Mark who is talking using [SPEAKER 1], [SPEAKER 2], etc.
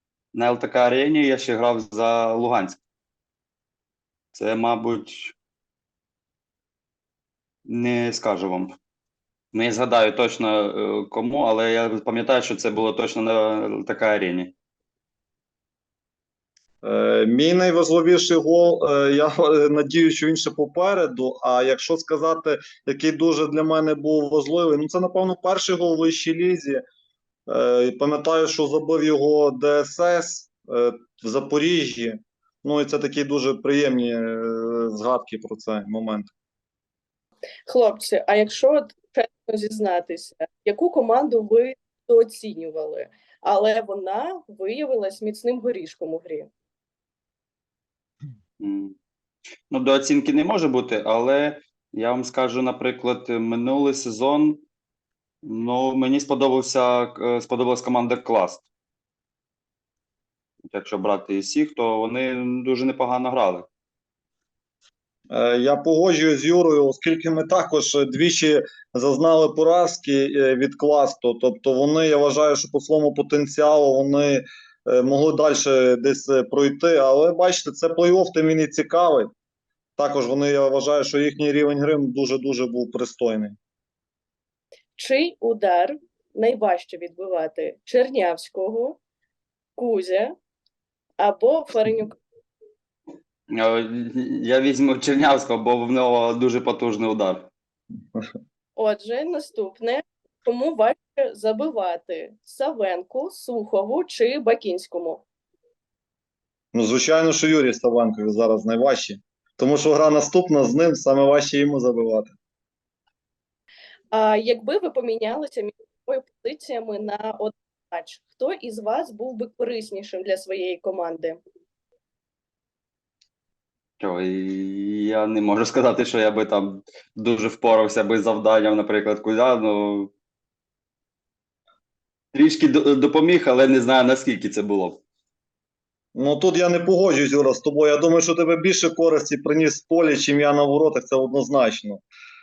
[SPEAKER 1] на ЛТК арені, я ще грав за Луганськ. Це, мабуть, не скажу вам. Не згадаю точно е, кому, але я пам'ятаю, що це було точно на ЛТК арені.
[SPEAKER 2] Е, Мій найважливіший гол, е, я е, надію, що він ще попереду. А якщо сказати, який дуже для мене був важливий, ну це напевно перший гол у вищій лізі. Е, Пам'ятаю, що забив його ДСС в Запоріжжі. Ну і це такі дуже приємні згадки про цей момент.
[SPEAKER 3] Хлопці, а якщо чесно зізнатися, яку команду ви оцінювали, але вона виявилась міцним горішком у грі?
[SPEAKER 1] Ну, до оцінки не може бути, але я вам скажу, наприклад, минулий сезон, ну, мені сподобався, е, сподобалась команда Класт. Якщо брати всіх, то вони дуже непогано грали.
[SPEAKER 2] Е, Я погоджуюсь з Юрою, оскільки ми також двічі зазнали поразки е, від класту. Тобто вони, я вважаю, що по своєму потенціалу вони могли далі десь е, пройти. Але бачите, це плей-офф, тим він і цікавий. Також вони, я вважаю, що їхній рівень гри дуже-дуже був пристойний.
[SPEAKER 3] Чий удар найважче відбивати? Чернявського, Кузя або Фаренюка?
[SPEAKER 1] Е, Я візьму Чернявського, бо в нього дуже потужний удар.
[SPEAKER 3] Отже, наступне. Кому важче забивати? Савенку, Сухову чи Бакінському?
[SPEAKER 2] Ну, звичайно, що Юрій Ставанкові зараз найважче. Тому що гра наступна з ним саме важче йому забивати.
[SPEAKER 3] А якби ви помінялися між собою позиціями на один матч, хто із вас був би кориснішим для своєї команди?
[SPEAKER 1] Що, я не можу сказати, що я би там дуже впорався би з завданням, наприклад, Кузя, ну трішки допоміг, але не знаю наскільки це було.
[SPEAKER 2] Ну тут я не погоджуюсь, Юра, з тобою. Я думаю, що тебе більше користі приніс в полі, чим я на воротах, це однозначно.